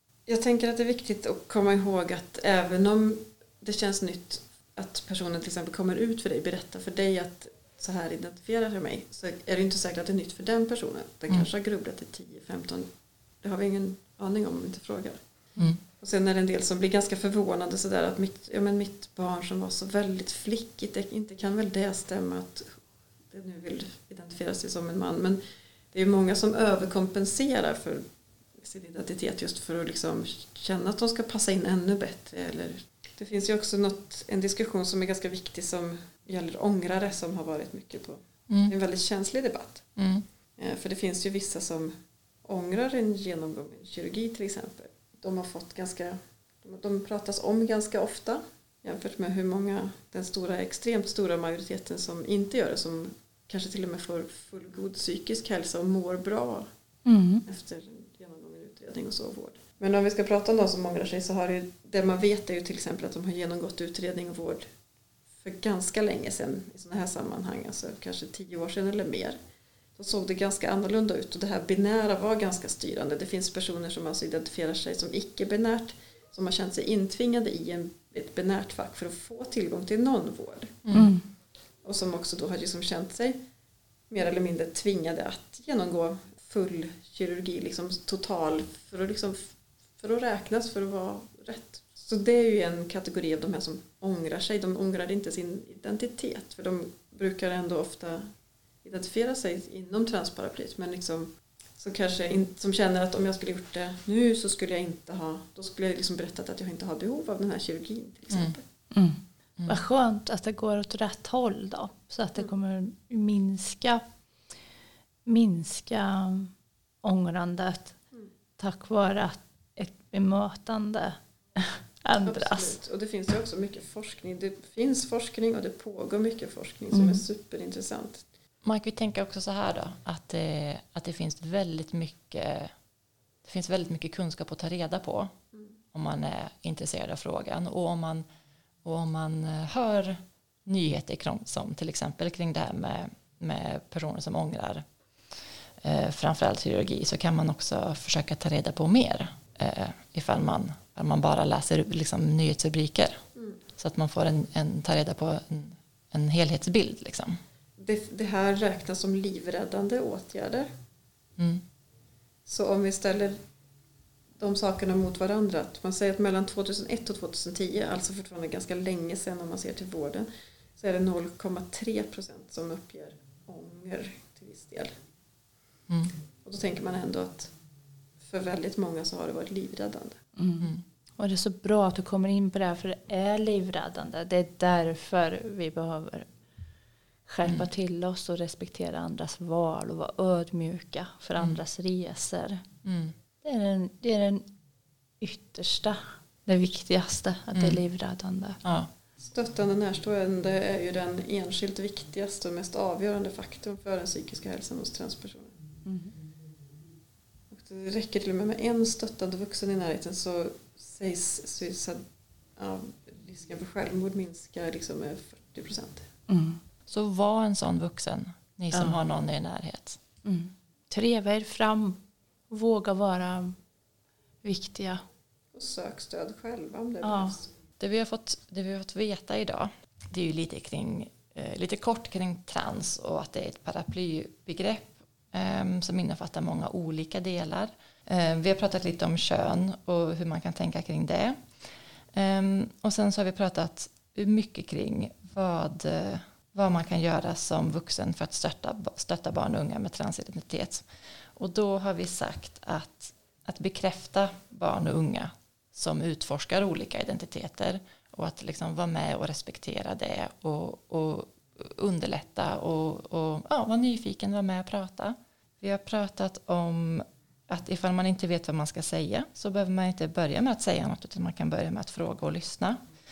Jag tänker att det är viktigt att komma ihåg att även om det känns nytt att personen till exempel kommer ut för dig, berättar för dig att så här identifierar jag mig så är det inte säkert att det är nytt för den personen. Den mm. kanske har grubblat i 10-15, det har vi ingen aning om om vi inte frågar. Mm. Och sen är det en del som blir ganska förvånade sådär att mitt, ja, men mitt barn som var så väldigt flickigt, inte kan väl det stämma att det nu vill identifiera sig som en man. Men det är många som överkompenserar för sin identitet just för att liksom känna att de ska passa in ännu bättre. Eller, det finns ju också något, en diskussion som är ganska viktig som gäller ångrare som har varit mycket på mm. en väldigt känslig debatt. Mm. Eh, för det finns ju vissa som ångrar en genomgång i kirurgi till exempel. De har fått ganska, de pratas om ganska ofta jämfört med hur många, den stora, extremt stora majoriteten som inte gör det som kanske till och med får fullgod psykisk hälsa och mår bra mm. efter genomgången utredning och så vård. Men om vi ska prata om de som ångrar sig så har det, det man vet är ju till exempel att de har genomgått utredning och vård för ganska länge sedan i sådana här sammanhang, alltså kanske tio år sedan eller mer. Då såg det ganska annorlunda ut och det här binära var ganska styrande. Det finns personer som alltså identifierar sig som icke-binärt som har känt sig intvingade i en, ett binärt fack för att få tillgång till någon vård. Mm och som också då har liksom känt sig mer eller mindre tvingade att genomgå full kirurgi, liksom total, för att, liksom, för att räknas, för att vara rätt. Så det är ju en kategori av de här som ångrar sig. De ångrar inte sin identitet, för de brukar ändå ofta identifiera sig inom transparaplyt, men liksom som kanske in, som känner att om jag skulle gjort det nu så skulle jag inte ha, då skulle jag liksom berättat att jag inte har behov av den här kirurgin till mm. exempel. Mm. Mm. Mm. Vad skönt att det går åt rätt håll då. Så att det mm. kommer minska, minska ångrandet mm. tack vare att ett bemötande ändras. Absolut. Och det finns ju också mycket forskning. Det finns forskning och det pågår mycket forskning som mm. är superintressant. Man kan ju tänka också så här då, att det, att det finns väldigt mycket det finns väldigt mycket kunskap att ta reda på mm. om man är intresserad av frågan och om man och om man eh, hör nyheter som till exempel kring det här med, med personer som ångrar eh, framförallt kirurgi så kan man också försöka ta reda på mer eh, ifall man, ifall man bara läser liksom, nyhetsrubriker mm. så att man får en, en ta reda på en, en helhetsbild. Liksom. Det, det, här räknas som livräddande åtgärder. Mm. Så om vi ställer de sakerna mot varandra. man säger att mellan 2001 och 2010, alltså fortfarande ganska länge sedan om man ser till vården, så är det 0,3 procent som uppger ånger till viss del. Mm. Och då tänker man ändå att för väldigt många så har det varit livräddande. Mm. Och det är så bra att du kommer in på det här för det är livräddande. Det är därför vi behöver skärpa mm. till oss och respektera andras val och vara ödmjuka för mm. andras resor. Mm. Det är den, det är den yttersta, det viktigaste, att mm. det är mm. livräddande. Ja. Stöttande närstående är ju den enskilt viktigaste och mest avgörande faktorn för den psykiska hälsan hos transpersoner. Mm. Och det räcker till och med med en stöttande vuxen i närheten så sägs suicid, ja, risken för självmord minska liksom med 40 procent. Mm. Så var en sån vuxen, ni som ja. har någon i er närhet. Mm. Treva er fram våga vara viktiga. Och sök stöd själva om det ja. behövs. Det vi, har fått, det vi har fått veta idag det är ju lite, kring, eh, lite kort kring trans och att det är ett paraplybegrepp eh, som innefattar många olika delar. Eh, vi har pratat lite om kön och hur man kan tänka kring det. Ehm, och sen så har vi pratat mycket kring vad, vad man kan göra som vuxen för att stötta, stötta barn och unga med transidentitet. Och då har vi sagt att, att bekräfta barn och unga som utforskar olika identiteter och att liksom vara med och respektera det och, och underlätta och, och ja, vara nyfiken, vara med och prata. Vi har pratat om att ifall man inte vet vad man ska säga så behöver man inte börja med att säga något utan man kan börja med att fråga och lyssna.